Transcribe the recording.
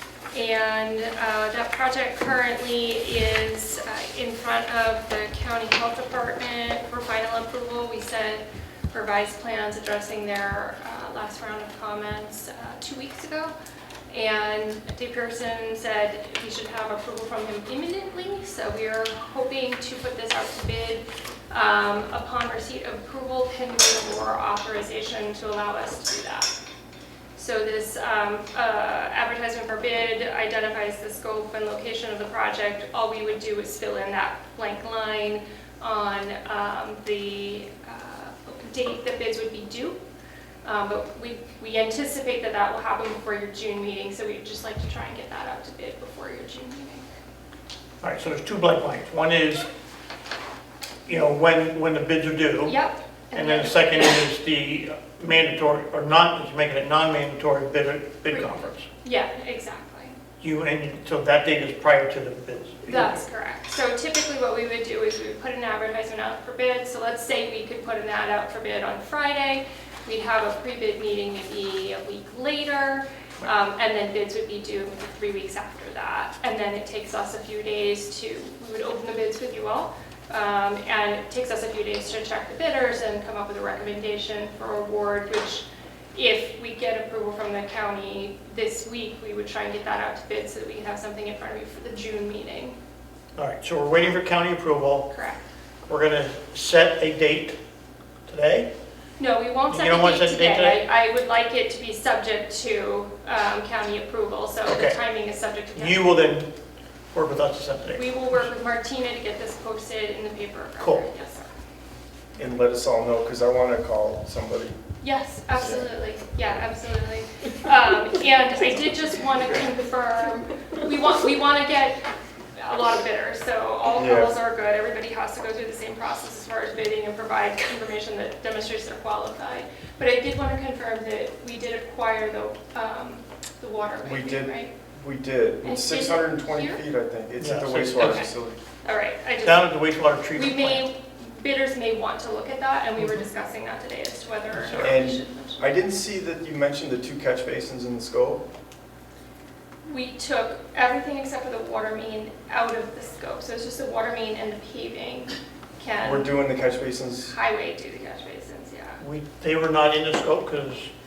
And uh, that project currently is uh, in front of the county health department for final approval. We sent revised plans addressing their uh, last round of comments uh, two weeks ago. And Dave Pearson said we should have approval from him imminently, so we are hoping to put this out to bid. um, Upon receipt of approval, pending more authorization to allow us to do that. So this um, uh, advertisement for bid identifies the scope and location of the project. All we would do is fill in that blank line on um, the uh, date the bids would be due. Um, But we we anticipate that that will happen before your June meeting, so we'd just like to try and get that out to bid before your June meeting. All right, so there's two blank lines. One is, you know, when, when the bids are due. Yep. Oh. And then the second is the mandatory, or not, it's making it non-mandatory bid, bid conference. Yeah, exactly. You, and so that date is prior to the bids. That's correct. So typically what we would do is we would put an advertisement out for bid. So let's say we could put an ad out for bid on Friday. We'd have a pre-bid meeting maybe a week later. um, And then bids would be due maybe three weeks after that. And then it takes us a few days to, we would open the bids with you all. um, And it takes us a few days to check the bidders and come up with a recommendation for award, which if we get approval from the county this week, we would try and get that out to bid so that we can have something in front of you for the June meeting. All right, so we're waiting for county approval. Correct. We're going to set a date today. No, we won't You set don't the want to date set the date today. I I would like it to be subject to um, county approval, so the Okay. timing is subject to county. You will then work with us to set the date. We will work with Martina to get this posted in the paper. Cool. Yes, sir. And let us all know, because I want to call somebody. Yes, absolutely. Yeah, absolutely. Um, and I did just want to confirm, we want, we want to get a lot of bidders, so all Yeah. hurdles are good. Everybody has to go through the same process as far as bidding and provide information that demonstrates they're qualified. But I did want to confirm that we did acquire the, um, the water We main, did. right? We did, And it's 620 is it feet, I think. It's at the Yeah, wastewater okay. facility. All right, I Down just, at the wastewater we treatment plant. may, bidders may want to look at that, and we were discussing that today as to whether or not we And should. I didn't see that you mentioned the two catch basins in the scope. We took everything except for the water main out of the scope, so it's just the water main and the paving We're can doing the catch basins, highway do the catch basins, yeah. We, they were not in the scope because